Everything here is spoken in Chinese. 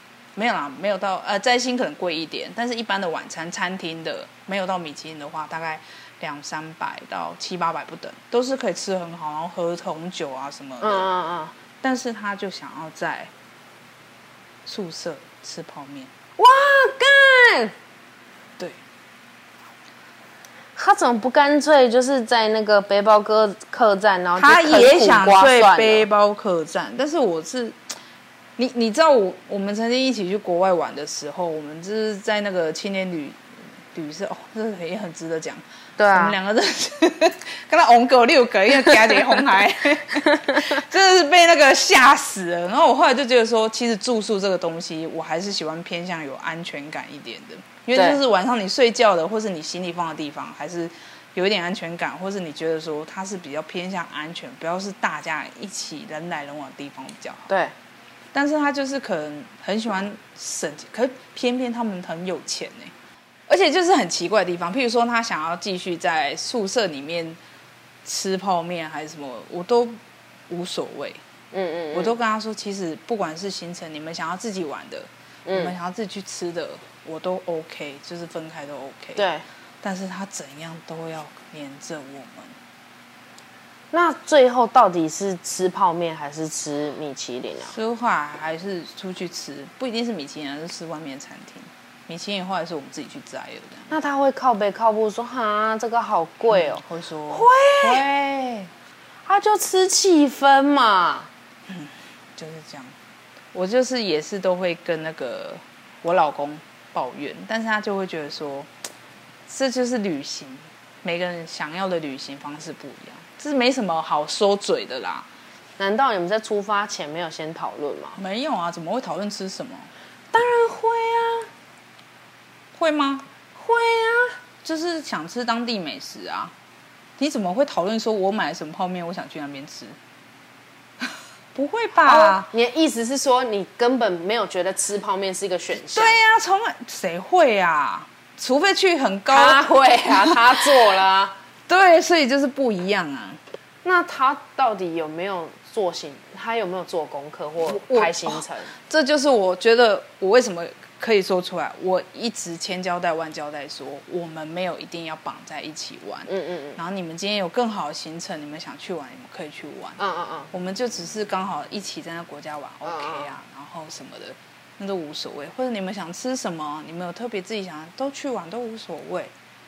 没有啦，没有到呃，摘星可能贵一点，但是一般的晚餐餐厅的没有到米其林的话，大概两三百到七八百不等，都是可以吃很好，然后喝红酒啊什么的。嗯嗯嗯，但是他就想要在宿舍吃泡面，哇干！对，他怎么不干脆就是在那个背包客客栈，然后就他也啃苦想瓜睡算了背包客栈，但是我是，你你知道我我们曾经一起去国外玩的时候，我们就是在那个青年旅旅社，哦，这个也很值得讲。对我啊们，两个真的是跟他红狗六个，因为加点 红海，真的是被那个吓死了。然后我后来就觉得说，其实住宿这个东西，我还是喜欢偏向有安全感一点的，因为对就是晚上你睡觉的，或是你行李放的地方，还是有一点安全感，或是你觉得说它是比较偏向安全，不要是大家一起人来人往的地方比较好。对，但是他就是可能很喜欢省钱，可是偏偏他们很有钱呢、而且就是很奇怪的地方，譬如说他想要继续在宿舍里面吃泡面还是什么，我都无所谓，嗯嗯，我都跟他说，其实不管是行程，你们想要自己玩的，嗯你们想要自己去吃的，我都 OK，就是分开都 OK。，对。但是他怎样都要黏着我们。那最后到底是吃泡面还是吃米其林啊？说话还是出去吃，不一定是米其林，而是吃外面的餐厅。米其林后来是我们自己去摘的，这样。那他会靠背靠步说：“哈，这个好贵哦。会说会会，他就吃气氛嘛。就是这样。我就是也是都会跟那个我老公抱怨，但是他就会觉得说，这就是旅行，每个人想要的旅行方式不一样，这是没什么好说嘴的啦。难道你们在出发前没有先讨论吗？没有啊，怎么会讨论吃什么？当然会啊，会吗？会啊。就是想吃当地美食啊。你怎么会讨论说我买了什么泡面，我想去那边吃？ 不会吧？哦你的意思是说，你根本没有觉得吃泡面是一个选项？对呀、从来谁会啊？除非去很高，他会啊，他做了啊。对，所以就是不一样啊。那他到底有没有做行？他有没有做功课或我排行程？这就是我觉得我为什么可以说出来，我一直千交代万交代说，我们没有一定要绑在一起玩。嗯嗯嗯然后你们今天有更好的行程，你们想去玩，你们可以去玩。嗯嗯嗯，我们就只是刚好一起在那国家玩，OK 啊，然后什么的，那都无所谓。或者你们想吃什么，你们有特别自己想都去玩都无所谓。